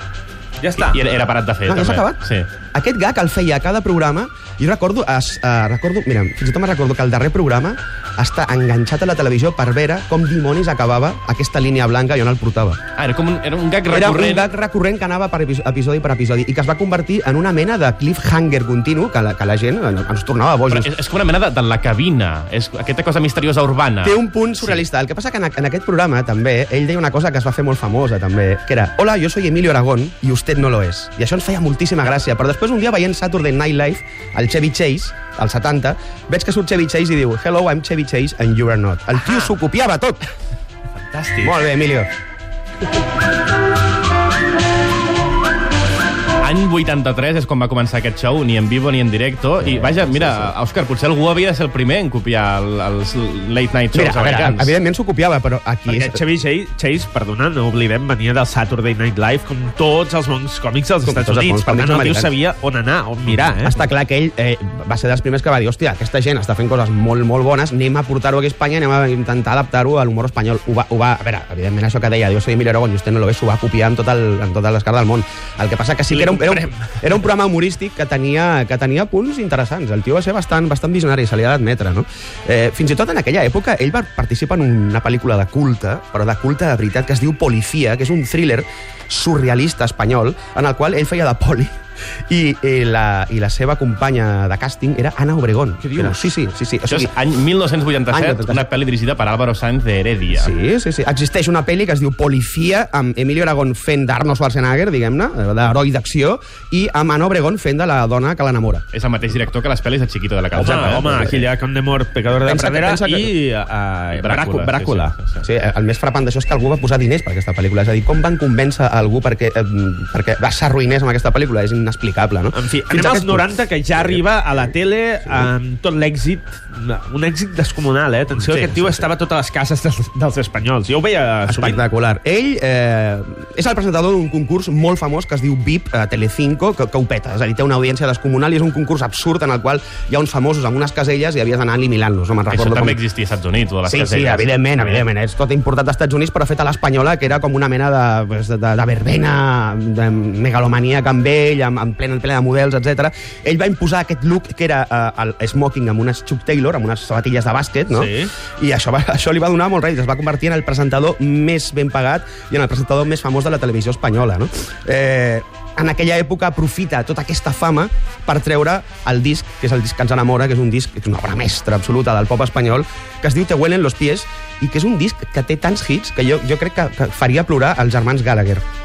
Ja està. I era, era parat de fer, No, ja s'ha acabat? Sí. Aquest gag el feia a cada programa i jo recordo, es, uh, recordo, mira, fins i tot me recordo que el darrer programa està enganxat a la televisió per veure com dimonis acabava aquesta línia blanca i on el portava. Ah, era com un, era un gag Era recurrent. un gag recurrent que anava per epi- episodi per episodi i que es va convertir en una mena de cliffhanger continu que la, que la gent eh, ens tornava Però bojos. és, és com una mena de, de la cabina. És aquesta cosa misteriosa urbana. Té un punt surrealista. El que passa que en, en aquest programa, també, ell deia una cosa que es va fer molt famosa, també, que era Hola, yo soy Emilio Aragón y usted no lo es. I això ens feia moltíssima gràcia. Però després, un dia, veient Saturday Night Live, el Chevy Chase, als 70, veig que surt Chevy Chase i diu Hello, I'm Chevy Chase and you are not. El tio s'ho copiava tot. Fantàstic. Molt bé, Emilio. Any 83 és quan va començar aquest show, ni en vivo ni en directo. I vaja, mira, Òscar, potser algú havia de ser el primer en copiar el, els late night shows Mira, a veure, americans. evidentment s'ho copiava, però aquí... Perquè és- Chevy Chase, Chase, perdona, no oblidem, venia del Saturday Night Live com tots els bons còmics dels Com Estats Units. Per tant, el tio americans. sabia on anar, on mirar, eh? Està clar que ell eh, va ser dels primers que va dir hòstia, aquesta gent està fent coses molt, molt bones, anem a portar-ho aquí a Espanya, anem a intentar adaptar-ho a l'humor espanyol. Ho va, ho va, a veure, evidentment això que deia, jo soy Emilio Aragón i usted no lo ve, s'ho va copiar amb, tot el, amb totes les cares del món. El que passa que sí que era un, era un, era un programa humorístic que tenia, que tenia punts interessants. El tio va ser bastant, bastant visionari, se li ha d'admetre, no? Eh, fins i tot en aquella època ell va participar en una pel·lícula de culte, però de culte de veritat, que es diu Policía, que és un thriller surrealista espanyol, en el qual ell feia de poli i, i, la, i la seva companya de càsting era Ana Obregón. Què dius? Era- Sí, sí, sí. sí. O Això és sigui, any 1987, Any una pel·li dirigida per Álvaro Sáenz de Heredia. Sí, sí, sí. Existeix una pel·li que es diu Policía, amb Emilio Aragón fent d'Arnold Schwarzenegger, diguem-ne, d'heroi d'acció, i amb Ana Obregón fent de la dona que l'enamora. És el mateix director que les pel·lis de Chiquito de la Home, Calzada. eh? home, aquí hi ha Condemor, Pecador de Pensa que- Pradera que- i uh, Bràcula. Bràcula. Sí, sí, sí. Sí, el més frapant d'això és que algú va posar diners per aquesta pel·lícula. És a dir, com van convèncer a algú perquè, eh, perquè s'arruïnés amb aquesta pel·lícula? És inexplicable, no? En fi, Fins anem als aquest punt. 90, que ja arriba a la tele amb tot l'èxit, un èxit descomunal, eh? Atenció, Sí, aquest tio sí, sí. estava a totes les cases dels, dels espanyols. Jo ho veia sovint. Espectacular. Ell eh, és el presentador d'un concurs molt famós que es diu VIP a Telecinco, que, que ho peta. És a dir, té una audiència descomunal i és un concurs absurd en el qual hi ha uns famosos amb unes caselles i havies d'anar eliminant-los. No me'n Això recordo també com... existia als Estats Units, o de les Sí, sí, caselles. evidentment, evidentment. És tot importat dels Estats Units, però fet a l'espanyola, que era com una mena de, pues, de, de verbena, de megalomania amb ell, amb, amb plena, plena de models, etc. Ell va imposar aquest look que era eh, el smoking amb unes Chuck Taylor, amb unes sabatilles de bàsquet, no? Sí. I això, va, això li va donar molt rèdit. Es va convertir en el presentador més ben pagat i en el presentador més famós de la televisió espanyola, no? Eh, en aquella època aprofita tota aquesta fama per treure el disc, que és el disc que ens enamora, que és un disc, que és una obra mestra absoluta del pop espanyol, que es diu Te huelen los pies, i que és un disc que té tants hits que jo, jo crec que, que faria plorar els germans Gallagher.